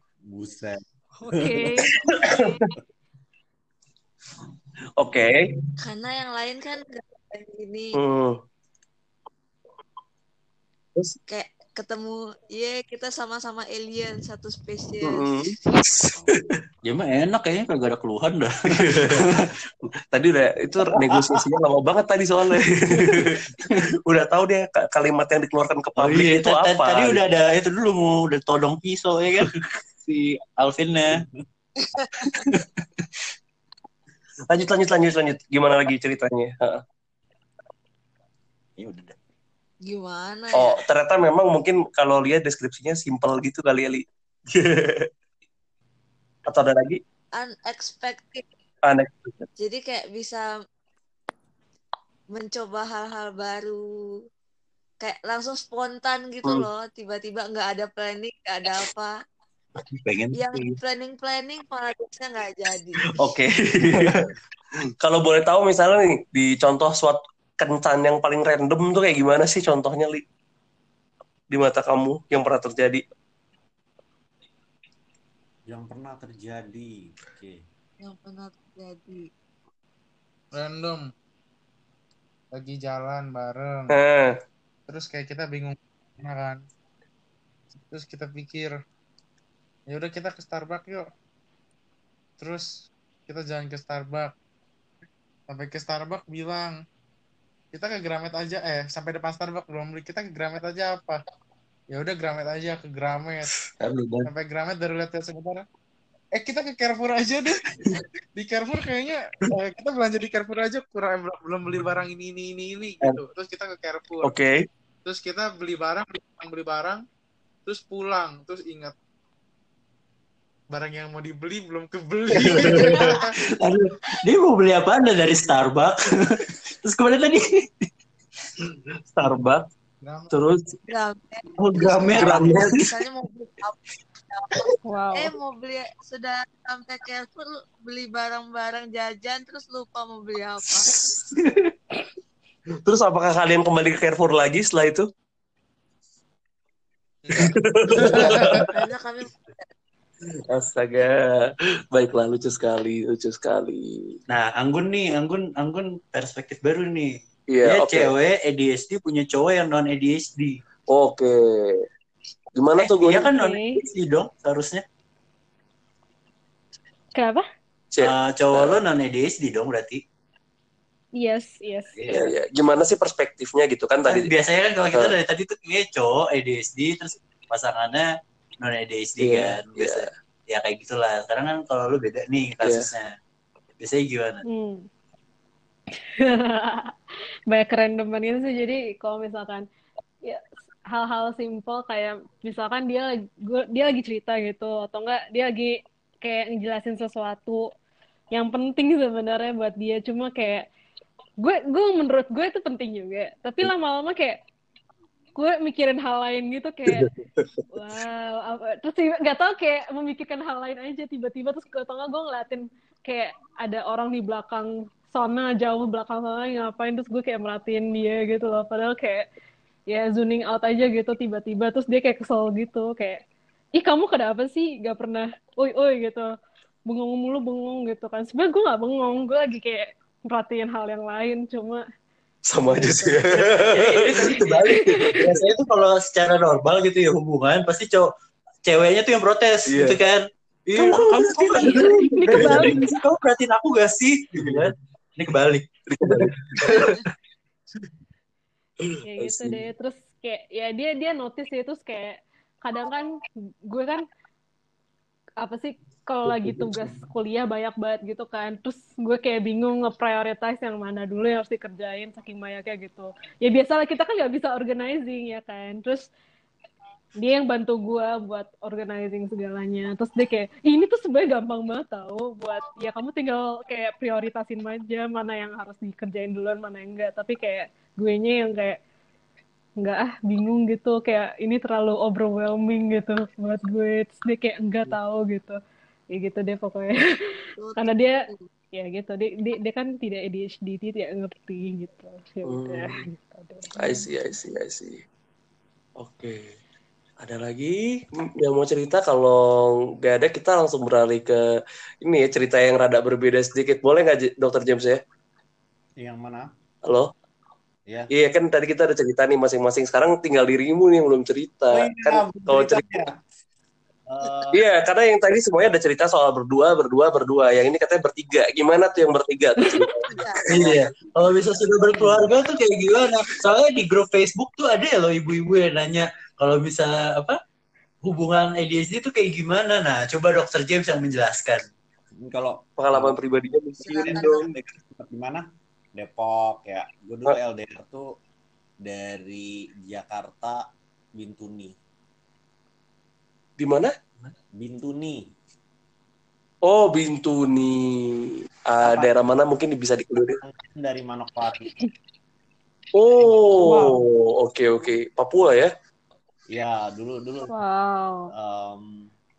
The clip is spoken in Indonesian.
Buset. Oke. Oke. Karena yang lain kan nggak kayak gini. Hmm. Terus, Kayak ketemu, ya kita sama-sama alien satu spesies. mm-mm. Ya mah enak kayaknya kagak ada keluhan dah. tadi udah itu negosiasinya lama banget tadi soalnya. udah tahu dia ka- kalimat yang dikeluarkan ke publik iya, itu apa. Tadi udah ada itu dulu mau udah todong pisau ya kan si Alvinnya. Lanjut lanjut lanjut lanjut. Gimana lagi ceritanya? Heeh. Ya udah dah. Gimana Oh, ya? ternyata memang mungkin kalau lihat deskripsinya simple gitu kali ya, Li. Atau ada lagi? Unexpected. Aneh. Jadi kayak bisa mencoba hal-hal baru. Kayak langsung spontan gitu Hmm. loh. Tiba-tiba nggak ada planning, nggak ada apa. Pengen Yang planning-planning malah biasanya nggak jadi. Oke. Kalau boleh tahu misalnya nih di contoh suatu kencan yang paling random tuh kayak gimana sih contohnya Li? Di mata kamu yang pernah terjadi? Yang pernah terjadi. Oke. Yang pernah terjadi. Random. Lagi jalan bareng. Nah, Terus kayak kita bingung kan. Terus kita pikir, ya udah kita ke Starbucks yuk. Terus kita jalan ke Starbucks. Sampai ke Starbucks bilang, kita ke Gramet aja eh sampai depan Starbucks belum beli kita ke Gramet aja apa? Ya udah Gramet aja ke Gramet. Sampai Gramet baru lihat sebentar. Eh kita ke Carrefour aja deh. Di Carrefour kayaknya eh, kita belanja di Carrefour aja kurang belum beli barang ini ini ini ini gitu. Terus kita ke Carrefour. oke. Terus kita beli barang, beli barang, beli barang, terus pulang, terus ingat barang yang mau dibeli belum kebeli. Aduh, dia mau beli apa anda dari Starbucks? Terus ke mana tadi? Starbucks Nah, terus Gramet. Oh, Gramet. Gramet. Misalnya mau beli apa? Wow. Eh mau beli sudah sampai Carrefour beli barang-barang jajan terus lupa mau beli apa. terus apakah kalian kembali ke Carrefour lagi setelah itu? Karena kami Astaga, baiklah lucu sekali, lucu sekali. Nah, Anggun nih, Anggun, Anggun perspektif baru nih. Iya, Dia oke. cewek ADHD punya cowok yang non ADHD. Oke. Gimana tuh gue? Dia kan non. ADHD dong, seharusnya. Kenapa? Eh, cowok lo non ADHD dong berarti. Yes, yes. Iya, iya. Gimana sih perspektifnya gitu kan Kan tadi? biasanya kan kalau kita Eh. dari tadi tuh kayak cowok ADHD terus pasangannya non ADHD Iya, kan. Biasa. Ya kayak gitulah. Sekarang kan kalau lu beda nih kasusnya. Biasanya gimana? Hmm. Banyak kerandoman gitu sih. Jadi kalau misalkan ya hal-hal simple kayak misalkan dia dia lagi cerita gitu atau enggak dia lagi kayak ngejelasin sesuatu yang penting sebenarnya buat dia cuma kayak gue gue menurut gue itu penting juga tapi lama-lama kayak gue mikirin hal lain gitu kayak wow apa- terus nggak tahu kayak memikirkan hal lain aja tiba-tiba terus gue tengah gue ngeliatin kayak ada orang di belakang sana jauh belakang sana yang ngapain terus gue kayak merhatiin dia gitu loh. Padahal kayak ya zooming out aja gitu tiba-tiba terus dia kayak kesel gitu kayak ih kamu kenapa sih gak pernah oi oi gitu. Bengong mulu bengong gitu kan. Sebenarnya gue nggak bengong gue lagi kayak merhatiin hal yang lain cuma Sama aja sih. Jadi tadi kebalik. Biasanya tuh kalau secara normal gitu ya hubungan pasti cowok ceweknya tuh yang protes Iya. gitu kan. Iya, Kamu- kamu nggak Iya, dengerin? ini kebalik. Kamu perhatiin aku gak sih? Gitu kan. Ini kebalik. I gitu deh terus kayak ya dia dia notice ya terus kayak kadang kan gue kan apa sih kalau lagi tugas kuliah banyak banget gitu kan terus gue kayak bingung nge-prioritize yang mana dulu yang harus dikerjain saking banyaknya gitu. Ya biasalah kita kan nggak bisa organizing ya kan. Terus dia yang bantu gue buat organizing segalanya. Terus dia kayak "Ih, ini tuh sebenarnya gampang banget tau buat ya kamu tinggal kayak prioritasin aja mana yang harus dikerjain duluan mana yang enggak tapi kayak gue nya yang kayak nggak ah bingung gitu kayak ini terlalu overwhelming gitu buat gue. Terus dia kayak enggak tahu gitu ya gitu deh pokoknya karena dia ya gitu dia, dia, dia kan tidak ADHD dia tidak ngerti gitu ya udah Hmm. gitu deh. I see, I see, I see. Oke. Ada lagi yang mau cerita? Kalau nggak ada, kita langsung beralih ke ini ya cerita yang rada berbeda sedikit. Boleh nggak, Dokter James ya? Yang mana? Halo? Ya. Iya kan tadi kita ada cerita nih masing-masing. Sekarang tinggal dirimu nih yang belum cerita. kan kalau cerita, Eh, iya karena yang tadi semuanya ada cerita soal berdua, berdua, berdua. Yang ini katanya bertiga. Gimana tuh yang bertiga? Tuh ceritanya? Iya. Kalau bisa sudah berkeluarga tuh kayak gimana? Soalnya di grup Facebook tuh ada ya loh ibu-ibu yang nanya kalau bisa apa hubungan ADHD itu kayak gimana? Nah, coba Dokter James yang menjelaskan. kalau Pengalaman pribadinya mungkin dong. di mana? Depok ya. Gue dulu LDR tuh dari Jakarta Bintuni. Di mana? Bintuni. Oh, Bintuni. Apa? daerah mana mungkin bisa dikeluarin? Dari Manokwari. Oh, oke oke. Papua ya? Ya, dulu dulu wow em,